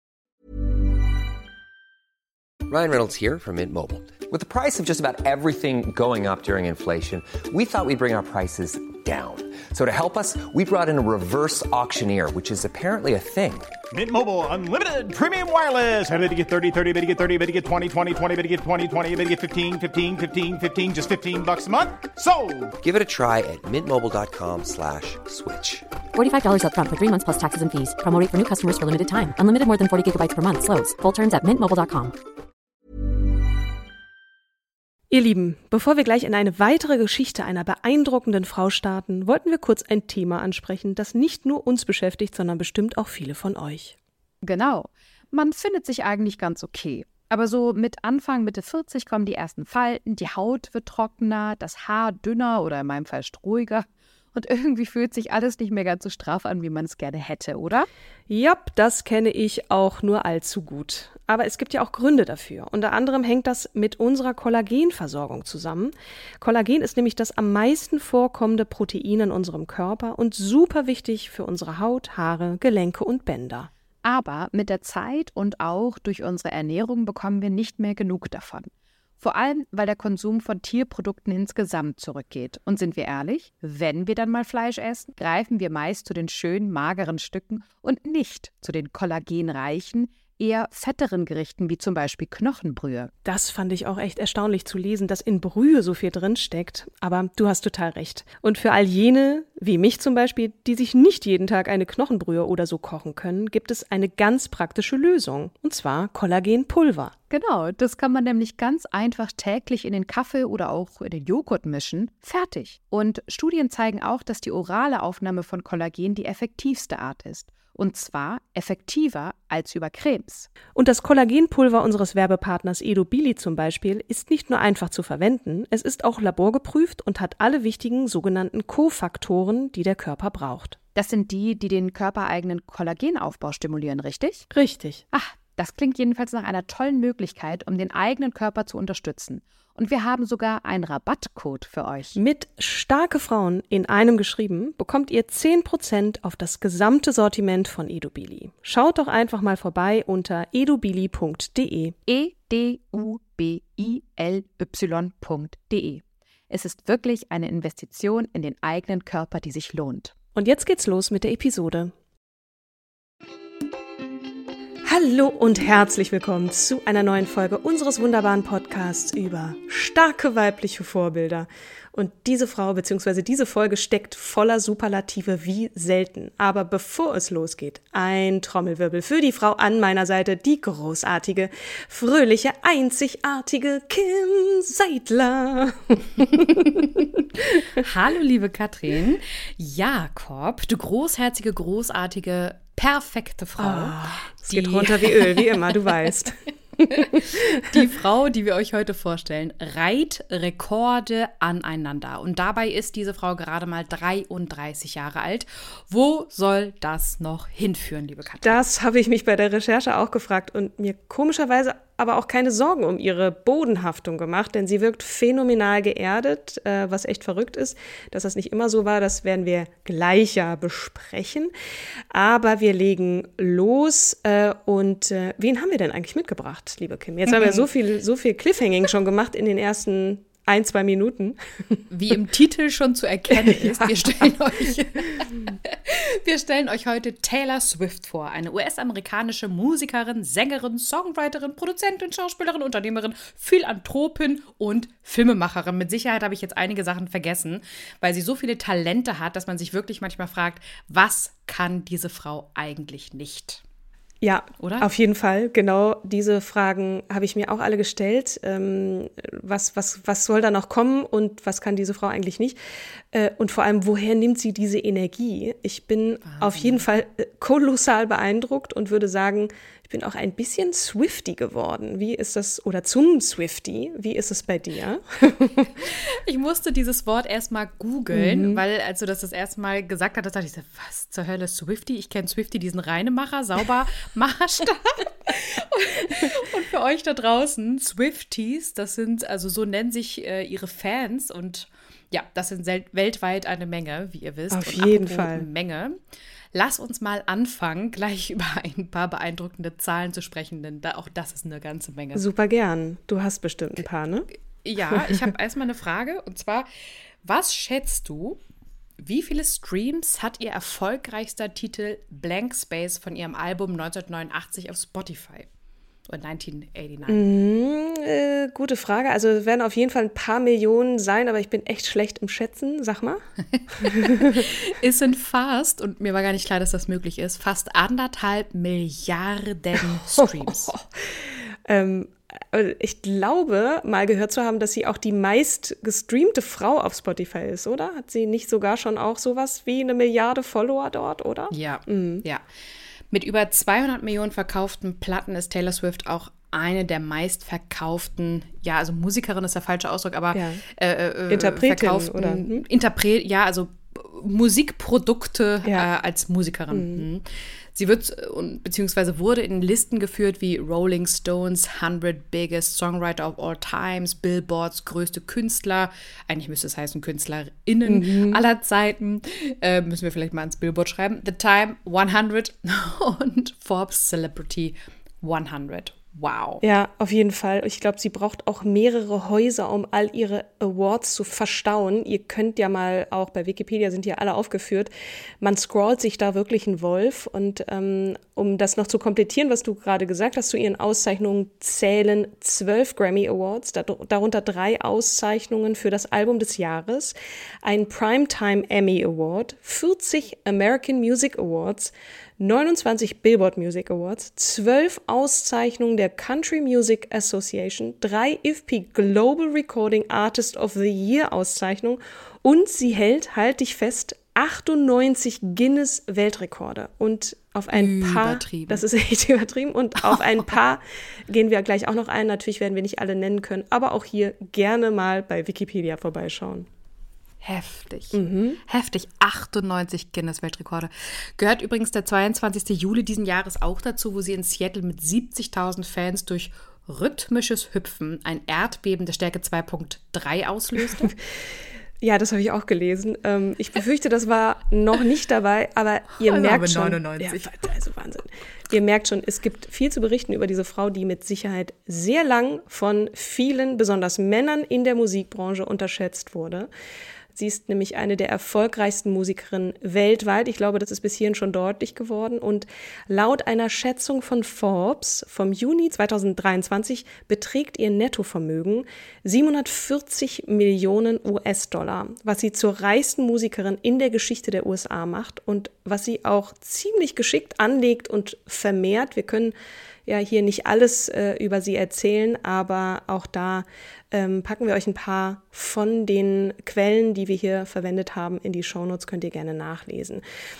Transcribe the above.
Ryan Reynolds here from Mint Mobile. With the price of just about everything going up during inflation, we thought we'd bring our prices down. So to help us, we brought in a reverse auctioneer, which is apparently a thing. Mint Mobile unlimited premium wireless. Have to get 30, 30, bit to get 30, bit to get 20, 20, 20, bit to get 20, 20, bit to get 15, 15, 15, 15 just 15 bucks a month. So, Give it a try at mintmobile.com slash switch. $45 upfront for three months plus taxes and fees. Promo rate for new customers for limited time. Unlimited more than 40 gigabytes per month. Slows. Full terms at mintmobile.com. Ihr Lieben, bevor wir gleich in eine weitere Geschichte einer beeindruckenden Frau starten, wollten wir kurz ein Thema ansprechen, das nicht nur uns beschäftigt, sondern bestimmt auch viele von euch. Genau. Man findet sich eigentlich ganz okay. Aber so mit Anfang, Mitte 40 kommen die ersten Falten, die Haut wird trockener, das Haar dünner oder in meinem Fall strohiger. Und irgendwie fühlt sich alles nicht mehr ganz so straff an, wie man es gerne hätte, oder? Jap, das kenne ich auch nur allzu gut. Aber es gibt ja auch Gründe dafür. Unter anderem hängt das mit unserer Kollagenversorgung zusammen. Kollagen ist nämlich das am meisten vorkommende Protein in unserem Körper und super wichtig für unsere Haut, Haare, Gelenke und Bänder. Aber mit der Zeit und auch durch unsere Ernährung bekommen wir nicht mehr genug davon. Vor allem, weil der Konsum von Tierprodukten insgesamt zurückgeht. Und sind wir ehrlich, wenn wir dann mal Fleisch essen, greifen wir meist zu den schönen, mageren Stücken und nicht zu den kollagenreichen, eher fetteren Gerichten wie zum Beispiel Knochenbrühe. Das fand ich auch echt erstaunlich zu lesen, dass in Brühe so viel drin steckt. Aber du hast total recht. Und für all jene, wie mich zum Beispiel, die sich nicht jeden Tag eine Knochenbrühe oder so kochen können, gibt es eine ganz praktische Lösung. Und zwar Kollagenpulver. Genau, das kann man nämlich ganz einfach täglich in den Kaffee oder auch in den Joghurt mischen. Fertig. Und Studien zeigen auch, dass die orale Aufnahme von Kollagen die effektivste Art ist. Und zwar effektiver als über Cremes. Und das Kollagenpulver unseres Werbepartners Edobili zum Beispiel ist nicht nur einfach zu verwenden, es ist auch laborgeprüft und hat alle wichtigen sogenannten Kofaktoren, die der Körper braucht. Das sind die, die den körpereigenen Kollagenaufbau stimulieren, richtig? Richtig. Ach, das klingt jedenfalls nach einer tollen Möglichkeit, um den eigenen Körper zu unterstützen. Und wir haben sogar einen Rabattcode für euch. Mit starke Frauen in einem geschrieben bekommt ihr 10% auf das gesamte Sortiment von Edubili. Schaut doch einfach mal vorbei unter edubili.de. E E-D-U-B-I-L-Y.de. Es ist wirklich eine Investition in den eigenen Körper, die sich lohnt. Und jetzt geht's los mit der Episode. Hallo und herzlich willkommen zu einer neuen Folge unseres wunderbaren Podcasts über starke weibliche Vorbilder. Und diese Frau bzw. diese Folge steckt voller Superlative wie selten. Aber bevor es losgeht, ein Trommelwirbel für die Frau an meiner Seite, die großartige, fröhliche, einzigartige Kim Seidler. Hallo, liebe Katrin. Jakob, du großherzige, großartige, perfekte Frau. Ah, es geht runter wie Öl, wie immer, du weißt. Die Frau, die wir euch heute vorstellen, reiht Rekorde aneinander. Und dabei ist diese Frau gerade mal 33 Jahre alt. Wo soll das noch hinführen, liebe Katrin? Das habe ich mich bei der Recherche auch gefragt und mir komischerweise aber auch keine Sorgen um ihre Bodenhaftung gemacht, denn sie wirkt phänomenal geerdet, äh, was echt verrückt ist. Dass das nicht immer so war, das werden wir gleicher besprechen. Aber wir legen los äh, und äh, wen haben wir denn eigentlich mitgebracht, liebe Kim? Jetzt haben wir so viel, so viel Cliffhanging schon gemacht in den ersten ein, zwei Minuten. Wie im Titel schon zu erkennen ist, wir, stellen euch, wir stellen euch heute Taylor Swift vor, eine US-amerikanische Musikerin, Sängerin, Songwriterin, Produzentin, Schauspielerin, Unternehmerin, Philanthropin und Filmemacherin. Mit Sicherheit habe ich jetzt einige Sachen vergessen, weil sie so viele Talente hat, dass man sich wirklich manchmal fragt, was kann diese Frau eigentlich nicht? Ja, Oder? auf jeden Fall. Genau diese Fragen habe ich mir auch alle gestellt. Ähm, was, was, was soll da noch kommen und was kann diese Frau eigentlich nicht? Äh, und vor allem, woher nimmt sie diese Energie? Ich bin auf jeden Fall äh, kolossal beeindruckt und würde sagen, ich bin auch ein bisschen Swifty geworden. Wie ist das, oder zum Swifty, wie ist es bei dir? ich musste dieses Wort erstmal googeln, mhm. weil als du das das erste Mal gesagt hast, dachte ich so, was zur Hölle Swifty? Ich kenne Swifty, diesen Reinemacher, Saubermacherstab. und, und für euch da draußen, Swifties, das sind, also so nennen sich äh, ihre Fans und ja, das sind weltweit eine Menge, wie ihr wisst. Auf und jeden Fall. Menge. Lass uns mal anfangen, gleich über ein paar beeindruckende Zahlen zu sprechen, denn da, auch das ist eine ganze Menge. Super gern. Du hast bestimmt ein paar, ne? Ja, ich habe erstmal eine Frage und zwar, was schätzt du, wie viele Streams hat ihr erfolgreichster Titel Blank Space von ihrem Album 1989 auf Spotify? Oder 1989? Mm, äh, gute Frage. Also es werden auf jeden Fall ein paar Millionen sein, aber ich bin echt schlecht im Schätzen. Sag mal. es sind fast, und mir war gar nicht klar, dass das möglich ist, fast anderthalb Milliarden Streams. ähm, äh, ich glaube, mal gehört zu haben, dass sie auch die meist gestreamte Frau auf Spotify ist, oder? Hat sie nicht sogar schon auch sowas wie eine Milliarde Follower dort, oder? Ja, mhm. ja. Mit über 200 Millionen verkauften Platten ist Taylor Swift auch eine der meistverkauften, ja, also Musikerin ist der falsche Ausdruck, aber ja. äh, äh, Interpretin oder hm? Interpret, ja, also Musikprodukte ja. äh, als Musikerin. Mhm. Sie wird beziehungsweise wurde in Listen geführt wie Rolling Stones 100 Biggest Songwriter of All Times, Billboards größte Künstler, eigentlich müsste es heißen KünstlerInnen mhm. aller Zeiten, äh, müssen wir vielleicht mal ins Billboard schreiben, The Time 100 und Forbes Celebrity 100. Wow. Ja, auf jeden Fall. Ich glaube, sie braucht auch mehrere Häuser, um all ihre Awards zu verstauen. Ihr könnt ja mal auch bei Wikipedia sind ja alle aufgeführt. Man scrollt sich da wirklich einen Wolf. Und ähm, um das noch zu komplettieren, was du gerade gesagt hast, zu ihren Auszeichnungen zählen zwölf Grammy Awards, darunter drei Auszeichnungen für das Album des Jahres, ein Primetime Emmy Award, 40 American Music Awards, 29 Billboard Music Awards, 12 Auszeichnungen der Country Music Association, 3 IFPI Global Recording Artist of the Year Auszeichnungen und sie hält, halt dich fest, 98 Guinness Weltrekorde und auf ein paar, das ist echt übertrieben und auf ein paar gehen wir gleich auch noch ein. Natürlich werden wir nicht alle nennen können, aber auch hier gerne mal bei Wikipedia vorbeischauen. Heftig. Mhm. Heftig. 98 Guinness-Weltrekorde. Gehört übrigens der 22. Juli diesen Jahres auch dazu, wo sie in Seattle mit 70.000 Fans durch rhythmisches Hüpfen ein Erdbeben der Stärke 2.3 auslöste. Ja, das habe ich auch gelesen. Ähm, ich befürchte, das war noch nicht dabei, aber ihr also merkt schon. 99. Ja, also Wahnsinn. Ihr merkt schon, es gibt viel zu berichten über diese Frau, die mit Sicherheit sehr lang von vielen, besonders Männern in der Musikbranche unterschätzt wurde. Sie ist nämlich eine der erfolgreichsten Musikerinnen weltweit. Ich glaube, das ist bis hierhin schon deutlich geworden. Und laut einer Schätzung von Forbes vom Juni 2023 beträgt ihr Nettovermögen 740 Millionen US-Dollar, was sie zur reichsten Musikerin in der Geschichte der USA macht und was sie auch ziemlich geschickt anlegt und vermehrt. Wir können ja hier nicht alles äh, über sie erzählen, aber auch da ähm, packen wir euch ein paar von den Quellen, die wir hier verwendet haben, in die Shownotes, könnt ihr gerne nachlesen.